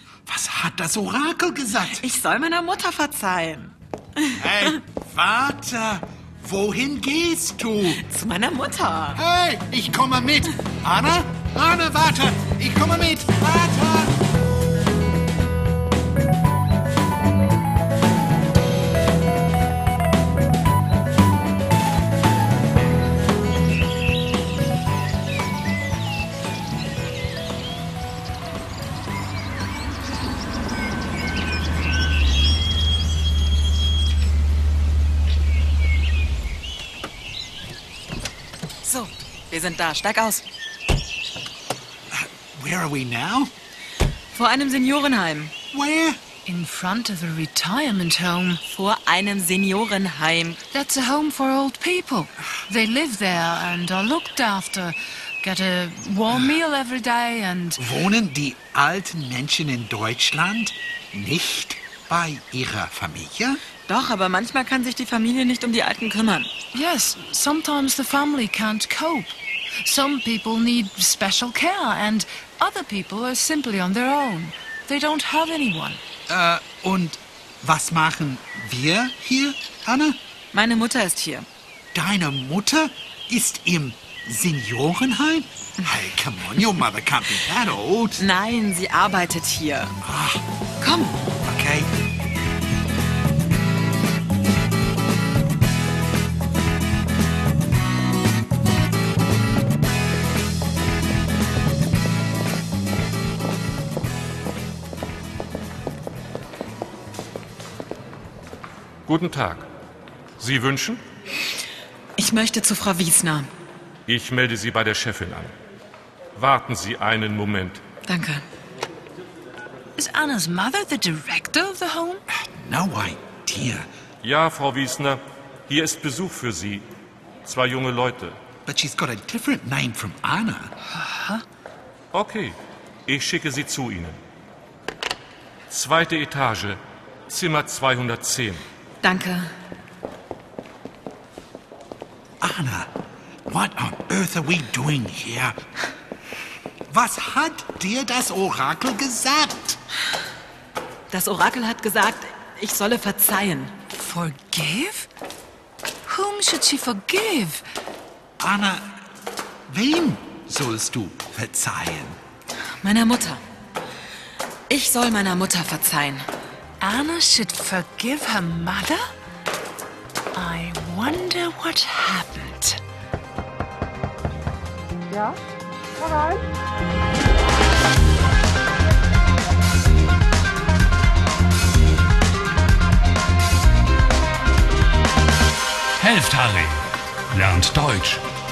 Was hat das Orakel gesagt? ich soll meiner Mutter verzeihen. Hey, warte. Wohin gehst du? Zu meiner Mutter. Hey, ich komme mit. Anna, Anna, warte. Ich komme mit. Warte. Wir sind da. Steig aus. Where are we now? Vor einem Seniorenheim. Where? In front of a retirement home. Vor einem Seniorenheim. That's a home for old people. They live there and are looked after, get a warm meal every day, and Wohnen die alten Menschen in Deutschland nicht bei ihrer Familie? Doch, aber manchmal kann sich die Familie nicht um die Alten kümmern. yes, sometimes the family can't cope. Some people need special care, and other people are simply on their own. They don't have anyone. Äh, und was machen wir hier, Anne? Meine Mutter ist hier. Deine Mutter ist im Seniorenheim? Hey, come on, your mother can't be that old. Nein, sie arbeitet hier. Komm. Okay. Guten Tag. Sie wünschen? Ich möchte zu Frau Wiesner. Ich melde Sie bei der Chefin an. Warten Sie einen Moment. Danke. Is Anna's mother the director of the home? No idea. Ja, Frau Wiesner, hier ist Besuch für Sie. Zwei junge Leute. But she's got a different name from Anna. Okay, ich schicke sie zu Ihnen. Zweite Etage, Zimmer 210. Danke. Anna, what on earth are we doing here? Was hat dir das Orakel gesagt? Das Orakel hat gesagt, ich solle verzeihen. Forgive? Whom should she forgive? Anna, wem sollst du verzeihen? Meiner Mutter. Ich soll meiner Mutter verzeihen. Anna should forgive her mother? I wonder what happened. Helft Harry. Lernt Deutsch.